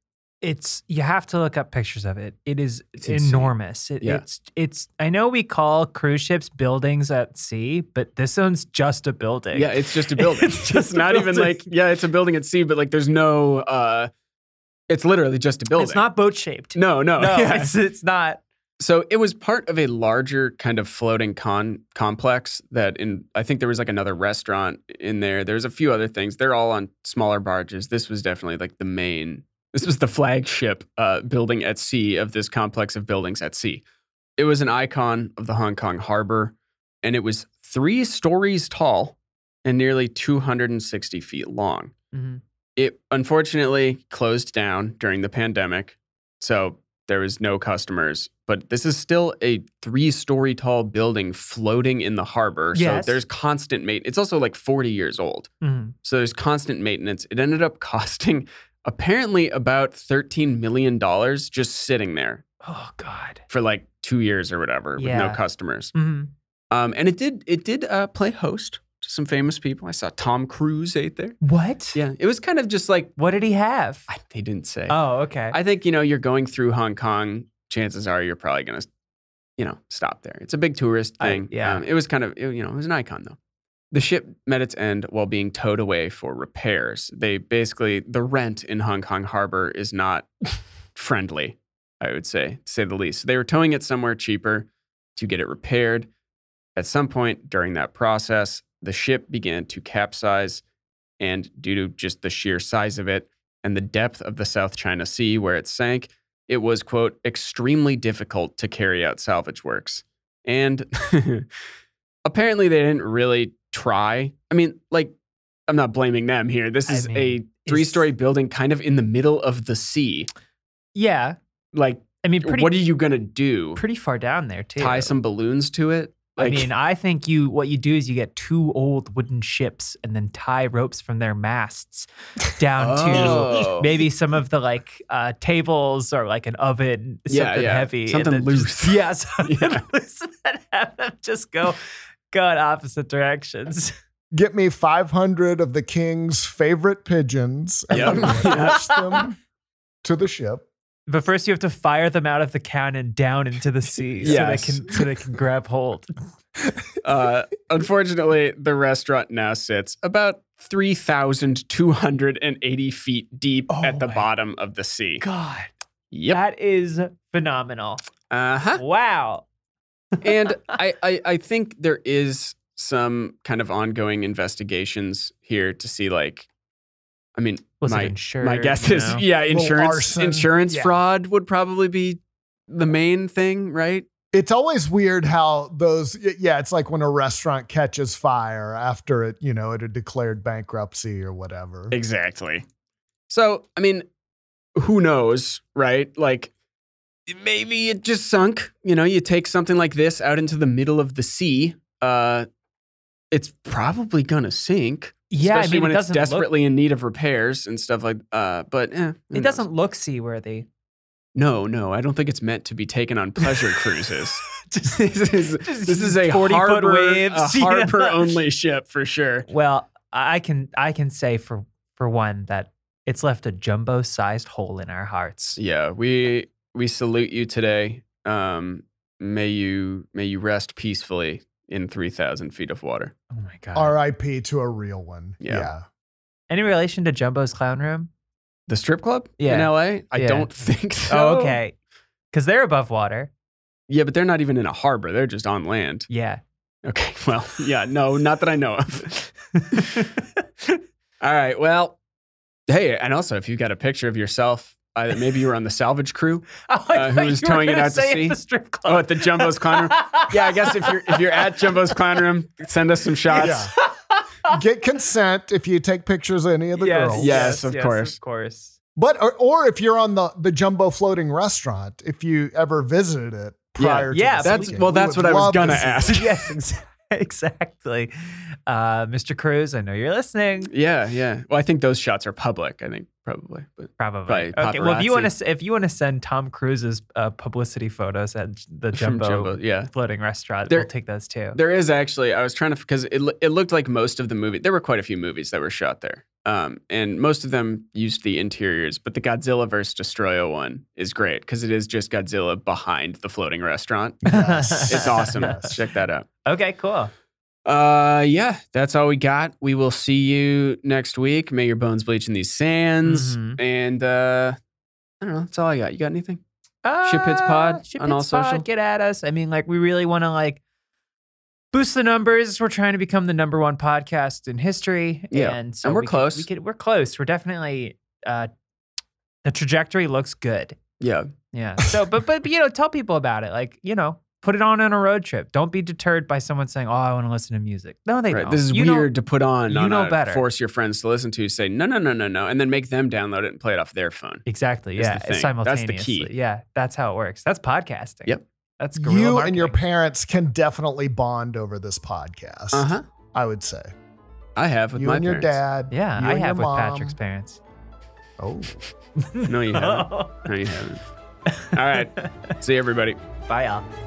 It's you have to look up pictures of it. It is It's insane. enormous. It, Yeah. It's it's. I know we call cruise ships buildings at sea, but this one's just a building. Yeah, it's just a building. It's just a not even building. like, yeah, it's a building at sea, but like there's no, uh, it's literally just a building. it's not boat shaped. No, no. no, yeah. it's it's not. So it was part of a larger kind of floating con complex that in I think there was like another restaurant in there. There's a few other things. They're all on smaller barges. This was definitely like the main this was the flagship uh, building at sea of this complex of buildings at sea. It was an icon of the Hong Kong harbor, and it was three stories tall and nearly 260 feet long Mhm. it unfortunately closed down during the pandemic. So There was no customers, but this is still a three-story tall building floating in the harbor. Yes. So there's constant mate. It's also like 40 years old, Mhm. so there's constant maintenance. It ended up costing apparently about 13 million dollars just sitting there Oh God. for like two years or whatever with no Yeah. customers. hmm Um, and it did it did uh, play host to some famous people. I saw Tom Cruise ate there. What? Yeah, it was kind of just like What did he have? I, they didn't say. Oh, okay. I think you know you're going through Hong Kong. Chances are you're probably gonna, you know, stop there. It's a big tourist I- thing. yeah. Um, it was kind of it- you know it was an icon though. The ship met its end while being towed away for repairs. They basically the rent in Hong Kong harbor is not friendly, I would say, to say the least. They were towing it somewhere cheaper to get it repaired. At some point during that process, the ship began to capsize, and due to just the sheer size of it, and the depth of the South China Sea where it sank, it was, quote, extremely difficult to carry out salvage works. And apparently they didn't really try. I mean, like, I'm not blaming them here. This I is mean, a three story building kind of in the middle of the sea. yeah. Like, I mean, pretty what are you going to do? pretty far down there too. Tie some balloons to it? Like, I mean, I think you what you do is you get two old wooden ships and then tie ropes from their masts down Oh. to maybe some of the like uh, tables or like an oven, Yeah, something yeah. heavy, and Something then just- loose. yeah, something Yeah. loose, and then have them just go go in opposite directions. Get me 500 of the king's favorite pigeons and Yep. attach them to the ship. But first, you have to fire them out of the cannon down into the sea, Yes. so they can so they can grab hold. Uh, unfortunately, the restaurant now sits about 3,280 feet deep Oh at the my bottom of the sea. God, Yep. that is phenomenal! Uh huh. Wow. and I, I, I think there is some kind of ongoing investigations here to see, like, I mean, Was my, it insured? my guess you is, know? yeah, insurance arson. insurance Yeah. fraud would probably be the main thing, right? It's always weird how those, y- yeah, it's like when a restaurant catches fire after it, you know, it had declared bankruptcy or whatever. Exactly. So, I mean, who knows, right? Like, maybe it just sunk. You know, you take something like this out into the middle of the sea. Uh, it's probably gonna sink, yeah. I especially mean, when it it's doesn't look desperately in need of repairs and stuff like. Uh, but eh, who It knows? doesn't look seaworthy. No, no, I don't think it's meant to be taken on pleasure cruises. this is this is a 40 foot harbor, a waves, you know? harbor only ship for sure. Well, I can I can say for for one that it's left a jumbo sized hole in our hearts. Yeah, we we salute you today. Um, may you may you rest peacefully in three thousand feet of water. Oh my god. RIP to a real one. Yeah. yeah. Any relation to Jumbo's clown room? The strip club in Yeah. L.A. I Yeah. don't think so. Oh, okay. Because they're above water. Yeah, but they're not even in a harbor. They're just on land. Yeah. Okay. Well, yeah. No, not that I know of. All right. Well, hey, and also if you got a picture of yourself, uh, maybe you were on the salvage crew. Oh, I Uh, who thought was you were towing it gonna out to say at sea? The strip club. Oh, at the Jumbo's Clown Room. Yeah, I guess if you're if you're at Jumbo's Clown Room, send us some shots. Yeah. Get consent if you take pictures of any of the yes, girls. Yeah. Yes, of course. Of course. But or, or if you're on the the jumbo floating restaurant, if you ever visited it Yeah. prior to Yeah, this That's weekend, well. we That's would what I was love to gonna see- ask. yes, ex- exactly. Uh, Mr. Cruz, I know you're listening. Yeah, yeah. Well, I think those shots are public. I think probably, but Probably. Probably okay. Well, if you want paparazzi. to, if you want to send Tom Cruise's uh, publicity photos at the from Jumbo, Jumbo, yeah. floating restaurant, There- we'll take those too. There is actually. I was trying to because it lo- it looked like most of the movie. There were quite a few movies that were shot there, um, and most of them used the interiors. But the Godzilla vs. Destroyer one is great because it is just Godzilla behind the floating restaurant. Yes. It's awesome. Yes. Check that out. Okay, cool. Uh, yeah, that's all we got. We will see you next week. May your bones bleach in these sands. Mhm. And uh, I don't know. That's all I got. You got anything? Ship Hits Pod Uh, Ship on all Hits Pod, social? Get at us. I mean, like, we really want to like boost the numbers. We're trying to become the number one podcast in history. Yeah. and so And we're we could- close. we could, we're close. We're definitely. Uh, the trajectory looks good. Yeah. Yeah. So, but but but, you know, tell people about it. Like you know, Put it on on a road trip. Don't be deterred by someone saying, "Oh, I want to listen to music." No, they Right. don't. This is You don't- weird to put on. you on know a- better. Force your friends to listen to. Say no, no, no, no, no, and then make them download it and play it off their phone. Exactly. is the Yeah. thing. That's the Simultaneously. key. Yeah. That's how it works. That's podcasting. Yep. That's guerrilla You and your marketing. parents can definitely bond over this podcast. Uh Uh-huh. huh. I would say I have with you my and your parents. dad. Yeah, you I and have your with mom. Patrick's parents. Oh. No, you haven't. No, you haven't. All right. See you, everybody. Bye, y'all.